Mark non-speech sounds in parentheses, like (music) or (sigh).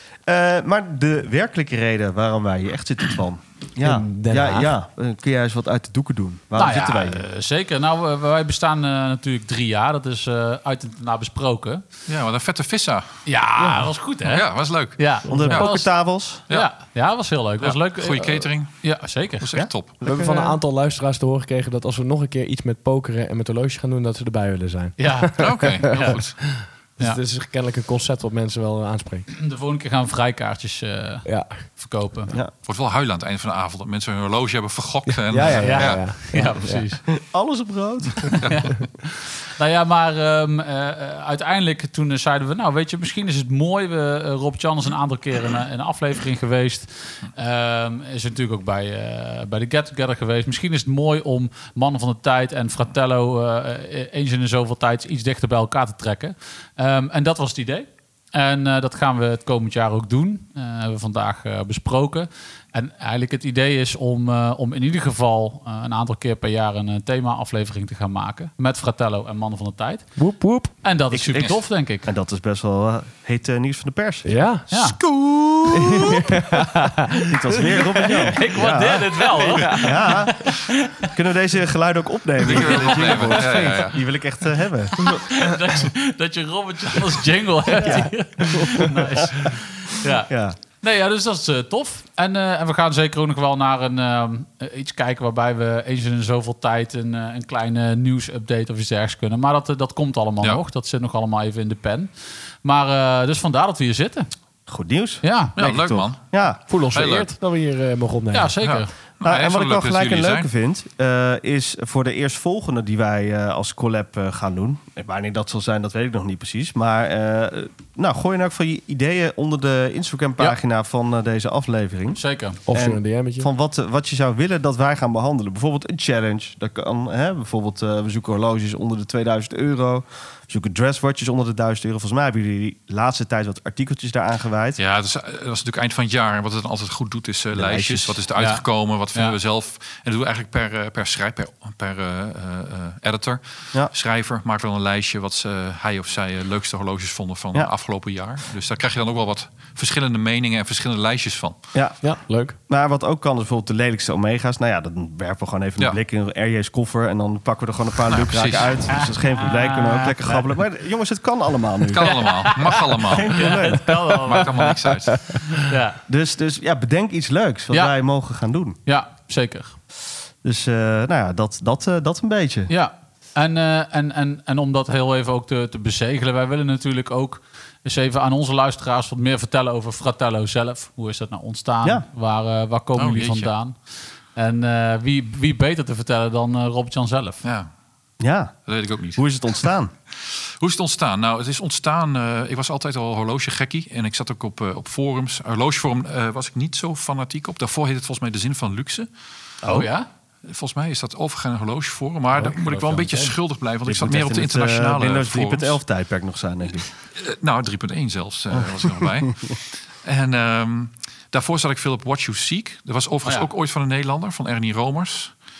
Eh, maar de werkelijke reden waarom wij hier echt zitten, van. Ja, In Den ja, Haag. ja. Eh, kun jij eens wat uit de doeken doen? Waarom Nou ja, zitten wij hier? eh, zeker. Nou, eh, wij bestaan eh, natuurlijk drie jaar. Dat is eh, uit en na besproken. Ja, wat een vette vissa. Ja, dat was goed, hè? Ja, was leuk. Ja, Onder de Ja, was, pokertafels. ja. Ja, dat was heel leuk. Dat was leuk. Goede Eh, catering. Ja, zeker. Was echt top. We hebben van een aantal luisteraars te horen gekregen dat als we nog een keer iets met pokeren en met horloge gaan doen, dat ze erbij willen zijn. Ja, Oké, heel goed. Dus Ja. het is kennelijk een concept wat mensen wel eh, aanspreekt. de volgende keer gaan we vrijkaartjes eh, Ja, verkopen. Ja. Wordt wel huilen aan het einde van de avond. Dat mensen hun horloge hebben vergokt. En, eh, ja, ja. ja, ja. ja. (laughs) Ja, precies. Alles op rood. Nou ja, maar ehm, eh, eh, uiteindelijk toen eh, zeiden we, nou weet je, misschien is het mooi. We, eh, Rob Jan is een aantal keren in een, een aflevering geweest. Ehm, is natuurlijk ook bij, eh, bij de Get Together geweest. Misschien is het mooi om Mannen van de Tijd en Fratello eh, eh, eens in de zoveel tijd iets dichter bij elkaar te trekken. Ehm, en dat was het idee. En eh, dat gaan we het komend jaar ook doen. Eh hebben we vandaag eh, besproken. En eigenlijk het idee is om, eh, om in ieder geval eh, een aantal keer per jaar een eh, thema-aflevering te gaan maken. Met Fratello en Mannen van de Tijd. Woep, woep. En dat is Ik- super ik- tof, denk (laughs) ik. En dat is best wel eh, heet eh, nieuws van de pers. Ja. Ja. Dit was weer Robert Jan. (laughs) Ik waardeer dit wel, (laughs) hoor. Ja. Kunnen we deze geluiden ook opnemen? Die (laughs) kunnen we opnemen. Ja, ja, ja. Die wil ik echt eh, hebben. Dat, je- dat je Robert Jan als jingle hebt. hier. (laughs) Nice. Ja. Ja. Nee, ja, dus dat is eh, tof. En, eh, en we gaan zeker ook nog wel naar een, ehm, eh, iets kijken waarbij we eens in zoveel tijd een, eh, een kleine nieuwsupdate of iets dergelijks kunnen. Maar dat, eh, dat komt allemaal Ja. nog. Dat zit nog allemaal even in de pen. Maar eh, dus vandaar dat we hier zitten. Goed nieuws. Ja, Ja, leuk toch? man. Ja. Voel ons Heel vereerd dat we hier eh, mogen opnemen. ja zeker. Ja. Nou, Nou, en wat zo ik dan leuk dat gelijk een jullie leuke zijn. vind, eh, is voor de eerstvolgende die wij eh, als collab eh, gaan doen. En Wanneer dat zal zijn, dat weet ik nog niet precies. Maar eh, nou, gooi nou ook van je ideeën onder de Instagram-pagina van eh, deze aflevering. Zeker. Of En zo'n DM'tje. Van wat, eh, wat je zou willen dat wij gaan behandelen. Bijvoorbeeld een challenge. Dat kan, hè, bijvoorbeeld, eh, we zoeken horloges onder de 2000 euro. We zoeken dresswatches onder de 1000 euro. Volgens mij hebben jullie de laatste tijd wat artikeltjes daaraan gewijd. Ja, dus, eh, dat is natuurlijk eind van het jaar. En Wat het dan altijd goed doet, is eh, lijstjes. lijstjes. Wat is er Ja. uitgekomen? Wat vinden Ja. we zelf? En dat doen we eigenlijk per, eh, per, schrijf, per, per eh, eh, eh, editor. Ja. Schrijver maakt dan een lijstje wat ze, eh, hij of zij eh, leukste horloges vonden van Ja. het afgelopen jaar. Dus daar krijg je dan ook wel wat verschillende meningen en verschillende lijstjes van. Ja, Ja, leuk. Maar Nou, wat ook kan is bijvoorbeeld de lelijkste Omega's. Nou ja, dan werpen we gewoon even een Ja. blik in RJ's koffer. En dan pakken we er gewoon een paar Nou, lukraken precies. uit. Dus dat is geen probleem. Kunnen we ook lekker grabbelen. Maar jongens, het kan allemaal nu. (laughs) Kan allemaal. Mag allemaal. Het kan wel. Maakt allemaal niks uit. Ja. Dus, dus ja, bedenk iets leuks wat Ja. wij mogen gaan doen. ja, zeker. Dus eh, nou ja, dat, dat, eh, dat een beetje. Ja, en, eh, en, en, en om dat heel even ook te, te bezegelen, wij willen natuurlijk ook eens even aan onze luisteraars wat meer vertellen over Fratello zelf. Hoe is dat nou ontstaan? Ja. Waar, eh, waar komen Oh, jullie jeetje. vandaan? En eh, wie, wie beter te vertellen dan eh Robert-Jan zelf? Ja, Ja. dat weet ik ook niet. Hoe is het ontstaan? (laughs) Hoe is het ontstaan? Nou, het is ontstaan. eh, ik was altijd al horlogegekkie. En ik zat ook op, eh, op forums. Horlogeforum eh, was ik niet zo fanatiek op. Daarvoor heet het volgens mij de zin van luxe. Oh, ja? Volgens mij is dat overgegaan een horlogeforum. Oh, Maar daar moet ik wel een dat beetje niet, hè? schuldig blijven. Want Dit ik zat moet meer echt op de in het, eh, internationale Windows forums. 3.11 tijdperk nog zijn, denk (laughs) ik. Eh, nou, 3.1 zelfs eh, was er nog bij. En ehm, daarvoor zat ik veel op What You Seek. Dat was overigens Oh ja. ook ooit van een Nederlander, van Ernie Romers.